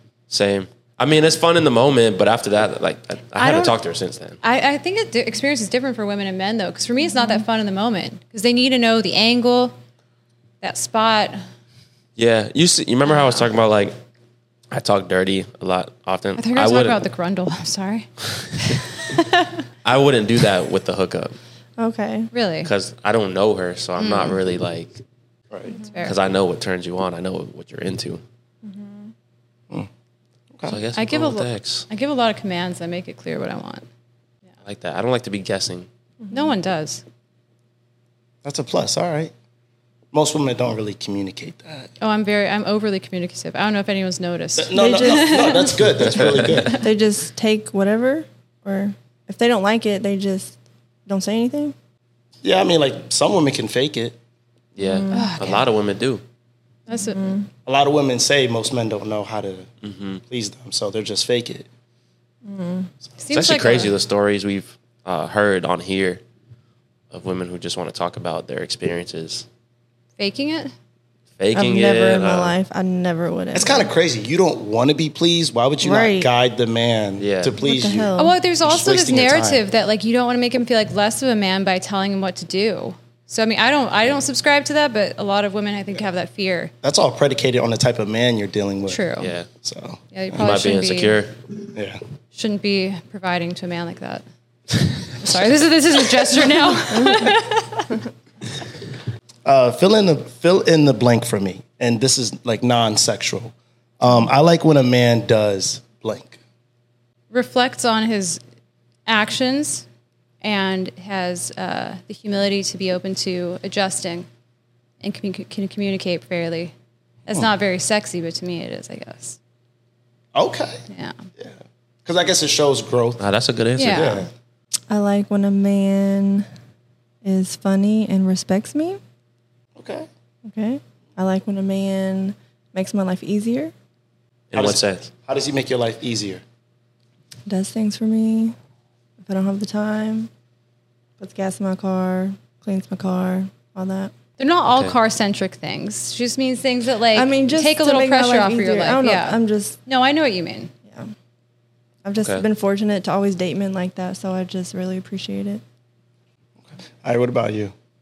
Same. I mean, it's fun in the moment, but after that, like I, I haven't don't- talked to her since then. I, I think it, the experience is different for women and men though, because for me, it's not that fun in the moment because they need to know the angle, that spot. Yeah, you see, you remember how I was talking about like I talk dirty a lot often. I think I was talking wouldn't. about the grundle. I'm sorry. I wouldn't do that with the hookup Okay, Really? because I don't know her, so I'm not Mm. really like right. because I know what turns you on. I know what you're into. So I guess Mm-hmm. I I'm give a going with lo- X. I give a lot of commands that make it clear what I want. I like that. I don't like to be guessing. No one does. That's a plus. All right. Most women don't really communicate that. Oh, I'm very, I'm overly communicative. I don't know if anyone's noticed. No, no, They no, just- no, that's good. That's really good. they just take whatever, or if they don't like it, they just don't say anything. Yeah, I mean, like some women can fake it. Yeah, Mm. Oh, a lot of women do. That's it. A lot of women say most men don't know how to please them, so they're just fake it. Seems It's actually like crazy a- the stories we've uh, heard on here of women who just want to talk about their experiences, faking it. faking I've it. never in my uh, life. I never would have. It's kind of crazy. You don't want to be pleased. Why would you Right. not guide the man Yeah. to What the please you? hell? Oh, well, there's You're just also this wasting your time. narrative that like you don't want to make him feel like less of a man by telling him what to do. So I mean, I don't, I don't subscribe to that, but a lot of women I think have that fear. That's all predicated on the type of man you're dealing with. True. Yeah, So, Yeah, you you probably might be shouldn't be, insecure. yeah. shouldn't be providing to a man like that. I'm sorry, this is this is a gesture now. Uh, fill in the fill in the blank for me, and this is like non-sexual. Um, I like when a man does blank. Reflects on his actions and has uh, the humility to be open to adjusting and commu- can communicate fairly. That's not very sexy, but to me it is, I guess. Okay, Yeah. because I guess it shows growth. Ah, that's a good answer. Yeah. Yeah, I like when a man is funny and respects me. okay. Okay. I like when a man makes my life easier, In what does- sense? How does he make your life easier? does things for me. If I don't have the time, puts gas in my car, cleans my car, on that. They're not all Okay. car centric things. She just means things that like I mean, just take a to little make my pressure life off of your easier. life. I don't know. Yeah. I'm just no, I know what you mean. I've just Okay. been fortunate to always date men like that, so I just really appreciate it. All right, what about you?